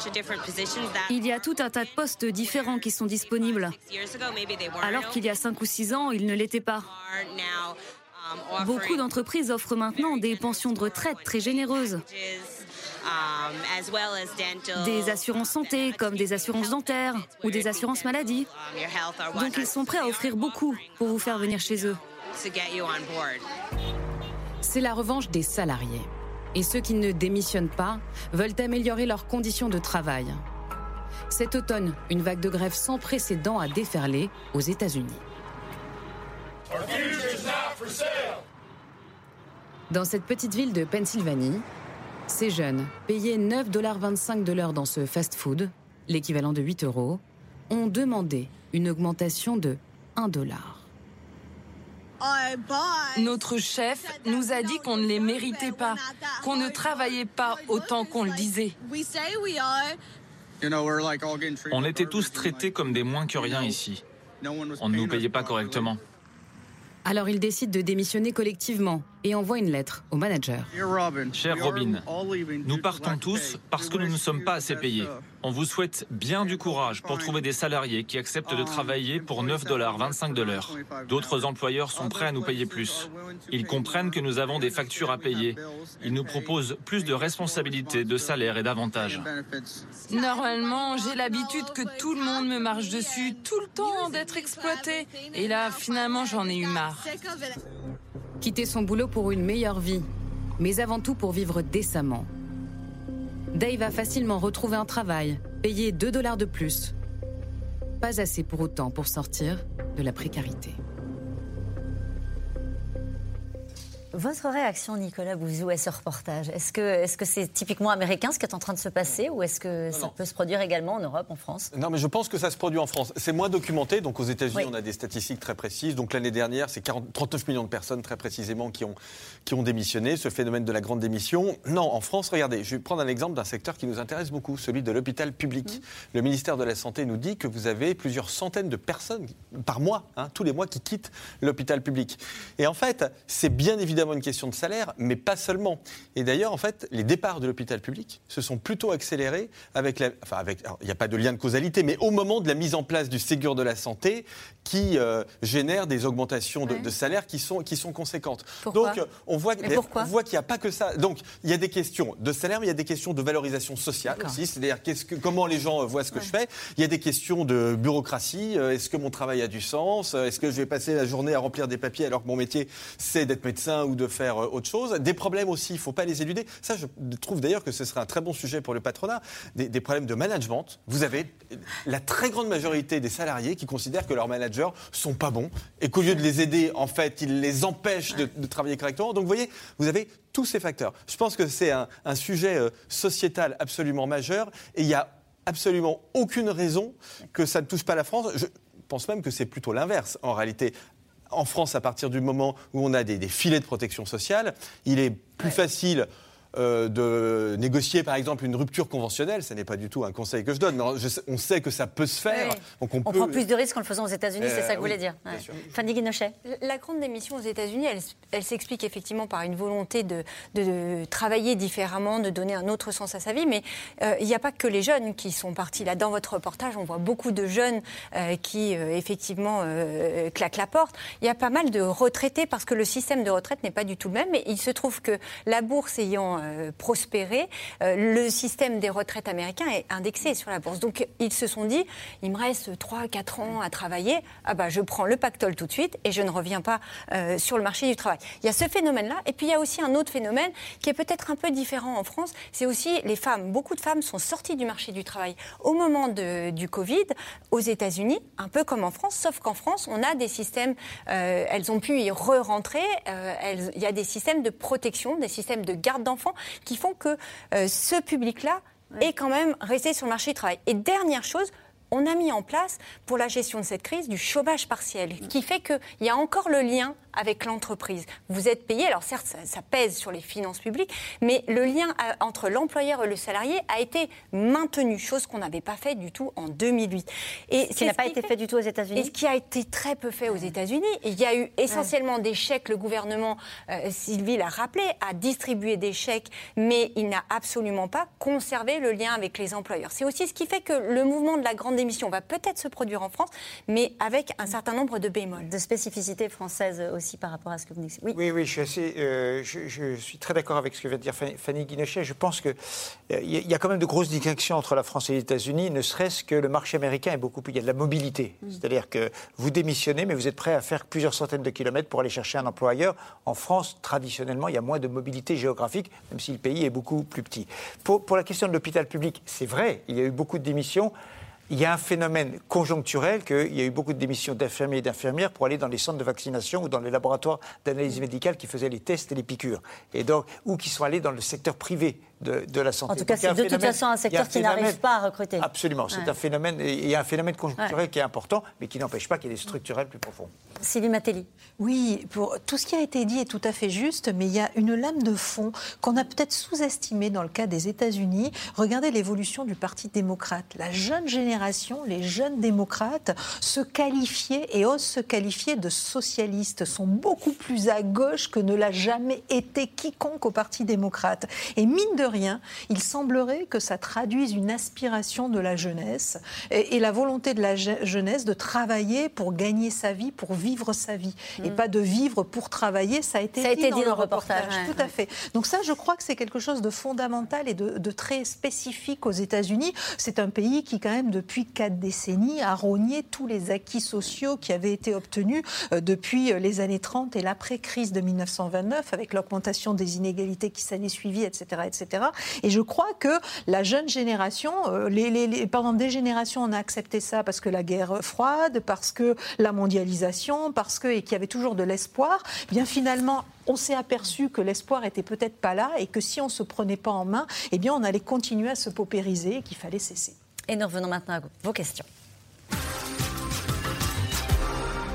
Il y a tout un tas de postes différents qui sont disponibles, alors qu'il y a 5 ou 6 ans, ils ne l'étaient pas. Beaucoup d'entreprises offrent maintenant des pensions de retraite très généreuses. Des assurances santé, comme des assurances dentaires ou des assurances maladie. Donc ils sont prêts à offrir beaucoup pour vous faire venir chez eux. C'est la revanche des salariés. Et ceux qui ne démissionnent pas veulent améliorer leurs conditions de travail. Cet automne, une vague de grève sans précédent a déferlé aux États-Unis. Dans cette petite ville de Pennsylvanie, ces jeunes, payés 9,25 de l'heure dans ce fast-food, l'équivalent de 8 euros, ont demandé une augmentation de 1 dollar. Notre chef nous a dit qu'on ne les méritait pas, qu'on ne travaillait pas autant qu'on le disait. On était tous traités comme des moins que rien ici. On ne nous payait pas correctement. Alors ils décident de démissionner collectivement et envoient une lettre au manager. Cher Robin, nous partons tous parce que nous ne sommes pas assez payés. On vous souhaite bien du courage pour trouver des salariés qui acceptent de travailler pour 9 dollars 25 de l'heure. D'autres employeurs sont prêts à nous payer plus. Ils comprennent que nous avons des factures à payer. Ils nous proposent plus de responsabilités, de salaires et d'avantages. Normalement, j'ai l'habitude que tout le monde me marche dessus tout le temps d'être exploité. Et là, finalement, j'en ai eu marre. Quitter son boulot pour une meilleure vie, mais avant tout pour vivre décemment. Dave a facilement retrouvé un travail, payé 2 dollars de plus. Pas assez pour autant pour sortir de la précarité. Votre réaction, Nicolas Bouzou, à ce reportage Est-ce que c'est -ce c'est typiquement américain ce qui est en train de se passer ou est-ce que ça peut se produire également en Europe, en France? Non, mais je pense que ça se produit en France. C'est moins documenté. Donc aux États-Unis, on a des statistiques très précises. Donc l'année dernière, c'est 39 millions de personnes très précisément qui ont, qui ont démissionné. Ce phénomène de la grande démission. Non, en France, regardez, je vais prendre un exemple d'un secteur qui nous intéresse beaucoup, celui de l'hôpital public. Mmh. Le ministère de la Santé nous dit que vous avez plusieurs centaines de personnes par mois, hein, tous les mois, qui quittent l'hôpital public. Et en fait, c'est bien évidemment une question de salaire, mais pas seulement. Et d'ailleurs, en fait, les départs de l'hôpital public se sont plutôt accélérés avec la. Enfin. Il n'y a pas de lien de causalité, mais au moment de la mise en place du Ségur de la santé, qui euh, génère des augmentations de, de, salaire qui sont, qui sont conséquentes. Pourquoi Donc, on voit, on voit qu'il n'y a pas que ça. Donc, il y a des questions de salaire, mais il y a des questions de valorisation sociale aussi. C'est-à-dire que, comment les gens voient ce que ouais. je fais. Il y a des questions de bureaucratie. Euh, est-ce que mon travail a du sens? Est-ce que je vais passer la journée à remplir des papiers alors que mon métier, c'est d'être médecin ou de faire euh, autre chose? Des problèmes aussi, il ne faut pas les éluder. Ça, je trouve d'ailleurs que ce serait un très bon sujet pour le patronat. Des, des, problèmes de management. Vous avez la très grande majorité des salariés qui considèrent que leurs managers sont pas bons et qu'au lieu de les aider, en fait, ils les empêchent de, de travailler correctement. Donc, vous voyez, vous avez tous ces facteurs. Je pense que c'est un, un, sujet euh, sociétal absolument majeur et il n'y a absolument aucune raison que ça ne touche pas la France. Je pense même que c'est plutôt l'inverse en réalité en France, à partir du moment où on a des, des filets de protection sociale, il est plus ouais. facile euh, de négocier par exemple une rupture conventionnelle, ce n'est pas du tout un conseil que je donne, mais je, on sait que ça peut se faire. Oui. Donc on, on peut... prend plus de risques en le faisant aux États-Unis, euh, c'est ça que vous oui, voulez dire. Ouais. Fanny Guinochet. La grande démission aux États-Unis, elle, elle s'explique effectivement par une volonté de, de, de, travailler différemment, de donner un autre sens à sa vie, mais euh, il n'y a pas que les jeunes qui sont partis. Là, dans votre reportage, on voit beaucoup de jeunes euh, qui effectivement claquent la porte. Il y a pas mal de retraités parce que le système de retraite n'est pas du tout le même, mais il se trouve que la bourse ayant vraiment prospérer, le système des retraites américain est indexé sur la bourse. Donc ils se sont dit, il me reste 3-4 ans à travailler, ah bah, je prends le pactole tout de suite et je ne reviens pas sur le marché du travail. Il y a ce phénomène-là. Et puis il y a aussi un autre phénomène qui est peut-être un peu différent en France. C'est aussi les femmes. Beaucoup de femmes sont sorties du marché du travail au moment du Covid aux États-Unis, un peu comme en France, sauf qu'en France, on a des systèmes, euh, elles ont pu y re-rentrer, euh, il y a des systèmes de protection, des systèmes de garde d'enfants qui font que euh, ce public-là est quand même resté sur le marché du travail. Et dernière chose, on a mis en place pour la gestion de cette crise du chômage partiel, qui fait qu'il y a encore le lien avec l'entreprise. Vous êtes payé, alors certes, ça, pèse sur les finances publiques, mais le lien entre l'employeur et le salarié a été maintenu, chose qu'on n'avait pas fait du tout en 2008. Et ce qui n'a pas été fait, du tout aux États-Unis. Et ce qui a été très peu fait aux États-Unis. Il y a eu essentiellement des chèques. Le gouvernement, euh, Sylvie l'a rappelé, a distribué des chèques, mais il n'a absolument pas conservé le lien avec les employeurs. C'est aussi ce qui fait que le mouvement de la grande démission va peut-être se produire en France, mais avec un certain nombre de bémols. De spécificités françaises aussi par rapport à ce que vous dites. Oui, oui, oui je, suis assez, euh, je, suis très d'accord avec ce que vient de dire Fanny Guinochet. Je pense qu'il euh, y a quand même de grosses distinctions entre la France et les États-Unis, ne serait-ce que le marché américain est beaucoup plus. Il y a de la mobilité. Mm. C'est-à-dire que vous démissionnez, mais vous êtes prêt à faire plusieurs centaines de kilomètres pour aller chercher un emploi ailleurs. En France, traditionnellement, il y a moins de mobilité géographique, même si le pays est beaucoup plus petit. Pour, pour la question de l'hôpital public, c'est vrai, il y a eu beaucoup de démissions il y a un phénomène conjoncturel qu'il y a eu beaucoup de démissions d'infirmiers et d'infirmières pour aller dans les centres de vaccination ou dans les laboratoires d'analyse médicale qui faisaient les tests et les piqûres, et donc, ou qui sont allés dans le secteur privé de, la santé. En tout cas, c'est de toute façon un secteur qui n'arrive pas à recruter. Absolument, c'est un phénomène, il y a un phénomène conjoncturel qui est important, mais qui n'empêche pas qu'il y ait des structurels plus profonds. Sylvie Matelli. Oui, pour, tout ce qui a été dit est tout à fait juste, mais il y a une lame de fond qu'on a peut-être sous-estimée dans le cas des États-Unis. Regardez l'évolution du Parti démocrate. La jeune génération, les jeunes démocrates, se qualifiaient et osent se qualifier de socialistes, sont beaucoup plus à gauche que ne l'a jamais été quiconque au Parti démocrate. Et mine de rien, il semblerait que ça traduise une aspiration de la jeunesse et, la volonté de la jeunesse de travailler pour gagner sa vie, pour vivre sa vie, et mm. pas de vivre pour travailler. Ça a été, dit, dans, le reportage. Tout à fait. Donc ça, je crois que c'est quelque chose de fondamental et de, très spécifique aux États-Unis. C'est un pays qui, quand même, depuis quatre décennies, a rogné tous les acquis sociaux qui avaient été obtenus euh, depuis euh, les années 30 et l'après-crise de 1929, avec l'augmentation des inégalités qui s'en est suivie, etc., etc. Et je crois que la jeune génération, euh, les, pendant des générations, on a accepté ça parce que la guerre froide, parce que la mondialisation, parce que et qu'il y avait toujours de l'espoir. Eh bien finalement, on s'est aperçu que l'espoir était peut-être pas là et que si on se prenait pas en main, eh bien on allait continuer à se paupériser et qu'il fallait cesser. Et nous revenons maintenant à vos questions.